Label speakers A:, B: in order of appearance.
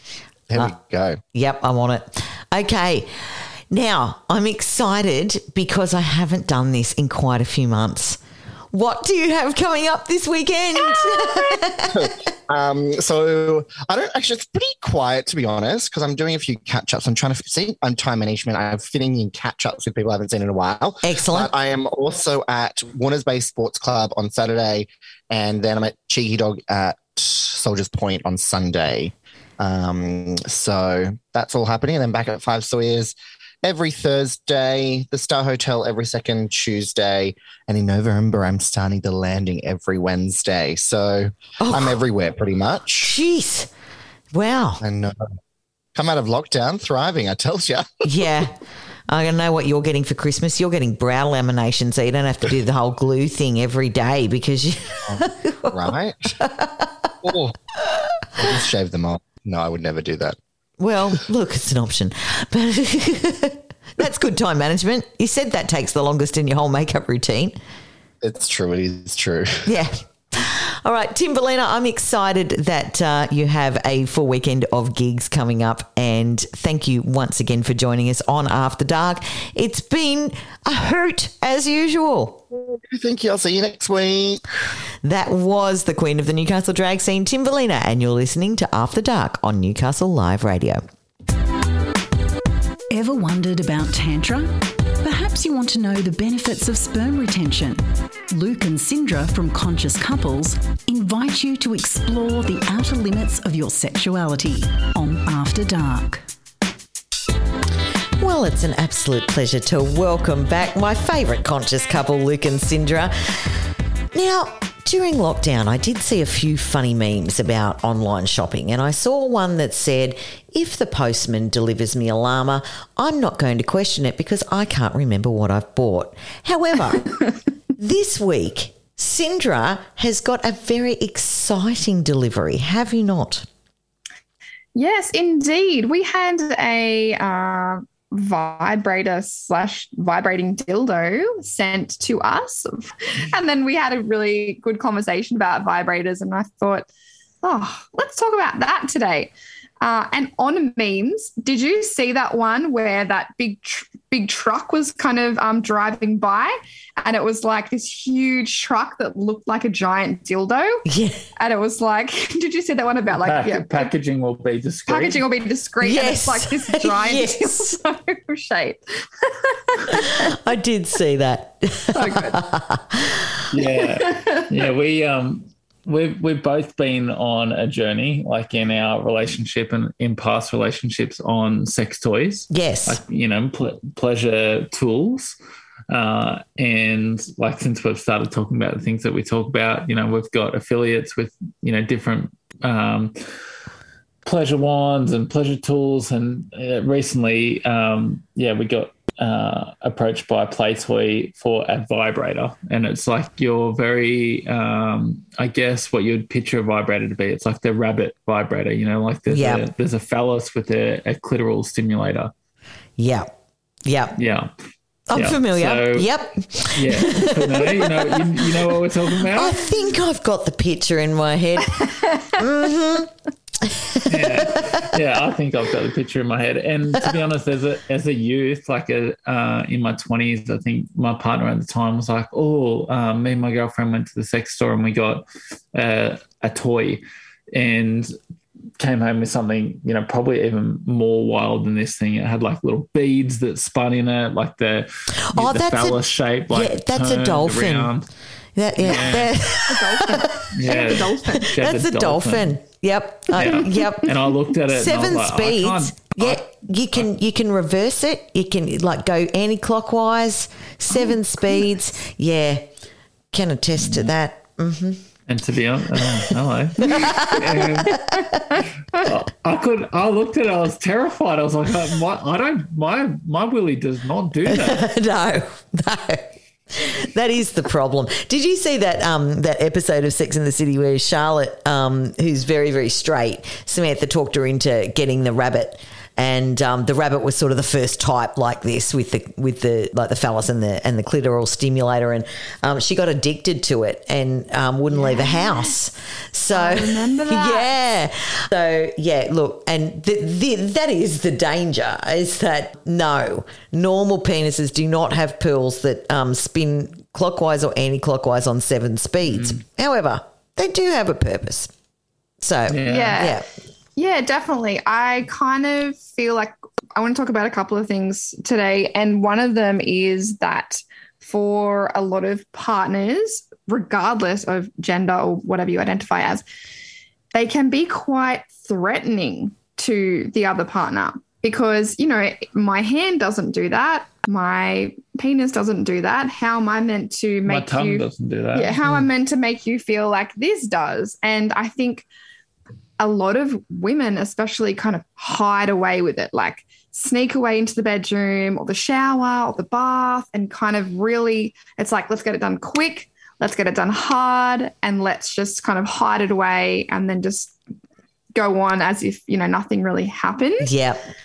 A: There
B: Uh,
A: we go.
B: Yep, I want it. Okay. Now, I'm excited because I haven't done this in quite a few months. What do you have coming up this weekend?
A: Um, so I don't actually. It's pretty quiet to be honest, because I'm doing a few catch ups. I'm trying to see. I'm time management. I'm fitting in catch ups with people I haven't seen in a while.
B: Excellent.
A: But I am also at Warner's Bay Sports Club on Saturday, and then I'm at Cheeky Dog at Soldiers Point on Sunday. Um, so that's all happening. And then back at Five Sawyers every Thursday, the Star Hotel every second Tuesday, and in November I'm starting the landing every Wednesday. So
B: Oh.
A: I'm everywhere pretty much.
B: Jeez. Wow.
A: And uh, come out of lockdown thriving, I tell you.
B: Yeah. I don't know what you're getting for Christmas. You're getting brow lamination, so you don't have to do the whole glue thing every day because you.
A: right? oh, I'll just shave them off. No, I would never do that.
B: Well, look, it's an option. But that's good time management. You said that takes the longest in your whole makeup routine.
A: It's true. It is true.
B: Yeah. All right, Timberlina, I'm excited that uh, you have a full weekend of gigs coming up. And thank you once again for joining us on After Dark. It's been a hoot as usual.
A: Thank you. I'll see you next week.
B: That was the Queen of the Newcastle drag scene, Timberlina, and you're listening to After Dark on Newcastle Live Radio.
C: Ever wondered about Tantra? Perhaps you want to know the benefits of sperm retention. Luke and Sindra from Conscious Couples invite you to explore the outer limits of your sexuality on After Dark.
B: Well, it's an absolute pleasure to welcome back my favourite conscious couple, Luke and Sindra. Now, during lockdown, I did see a few funny memes about online shopping, and I saw one that said, If the postman delivers me a llama, I'm not going to question it because I can't remember what I've bought. However, this week, Sindra has got a very exciting delivery, have you not?
D: Yes, indeed. We had a uh, vibrator slash vibrating dildo sent to us. And then we had a really good conversation about vibrators. And I thought, oh, let's talk about that today. Uh, and on memes, did you see that one where that big tr- big truck was kind of um, driving by, and it was like this huge truck that looked like a giant dildo,
B: Yeah.
D: and it was like, did you see that one about like
E: Pack-
D: yeah,
E: packaging will be discreet.
D: packaging will be discreet and
B: Yes.
D: it's like this giant
B: Yes.
D: dildo shape.
B: I did see that.
D: So good.
E: yeah, yeah. We um we've we've both been on a journey, like in our relationship and in past relationships, on sex toys,
B: Yes.
E: like you know, ple- pleasure tools. Uh, and like since we've started talking about the things that we talk about, you know, we've got affiliates with you know different um, pleasure wands and pleasure tools. And uh, recently, um, yeah, we got uh, approached by Playtoy for a vibrator, and it's like your very, um, I guess, what you'd picture a vibrator to be. It's like the rabbit vibrator, you know, like there's
B: Yeah.
E: a there's a phallus with a, a clitoral stimulator.
B: Yeah. Yeah.
E: Yeah,
B: I'm
E: Yeah.
B: familiar.
E: So-
B: yep.
E: yeah. No, you know, you, you know what we're talking about?
B: I think I've got the picture in my head.
E: yeah, yeah, I think I've got the picture in my head. And to be honest, as a as a youth, like a uh, in my twenties, I think my partner at the time was like, "Oh, um, me and my girlfriend went to the sex store and we got uh, a toy, and came home with something, you know, probably even more wild than this thing. It had like little beads that spun in it, like the
B: Oh,
E: the
B: that's a-
E: phallus shape, like
B: yeah, that's a dolphin.
E: around.
B: That, yeah,
E: Yeah.
B: that-
E: Yeah,
D: The dolphin.
E: she
B: that's a dolphin. Yep. Uh,
E: Yeah.
B: Yep.
E: And I looked at it.
B: Seven
E: and I was like, I
B: speeds.
E: can't-
B: yeah, you can you can reverse it. You can like go anti-clockwise. Seven speeds. Yeah, can attest to that.
E: And to be honest, oh, hello. And I could. I looked at it. I was terrified. I was like, uh, my, I don't. My my Willie does not do that.
B: no, no. That is the problem. Did you see that um, that episode of Sex in the City where Charlotte, um, who's very very straight, Samantha talked her into getting the rabbit, and um, the rabbit was sort of the first type like this with the with the like the phallus and the and the clitoral stimulator, and um, she got addicted to it and um, wouldn't leave the house. So
D: remember that.
B: yeah, so yeah, look, and the, the, that is the danger is that no normal penises do not have pearls that um, spin clockwise or anti-clockwise on seven speeds. However, they do have a purpose. So
E: Yeah.
D: Yeah.
B: Yeah.
D: Definitely. I kind of feel like I want to talk about a couple of things today. And one of them is that for a lot of partners, regardless of gender or whatever you identify as, they can be quite threatening to the other partner because, you know, my hand doesn't do that. My penis doesn't do that. How am I meant to make My
E: tongue
D: you
E: doesn't do that.
D: yeah, how am I'm hmm. meant to make you feel like this does. And I think a lot of women, especially, kind of hide away with it, like sneak away into the bedroom or the shower or the bath, and kind of really, it's like, let's get it done quick, let's get it done hard, and let's just kind of hide it away and then just go on as if, you know, nothing really happened.
B: Yeah.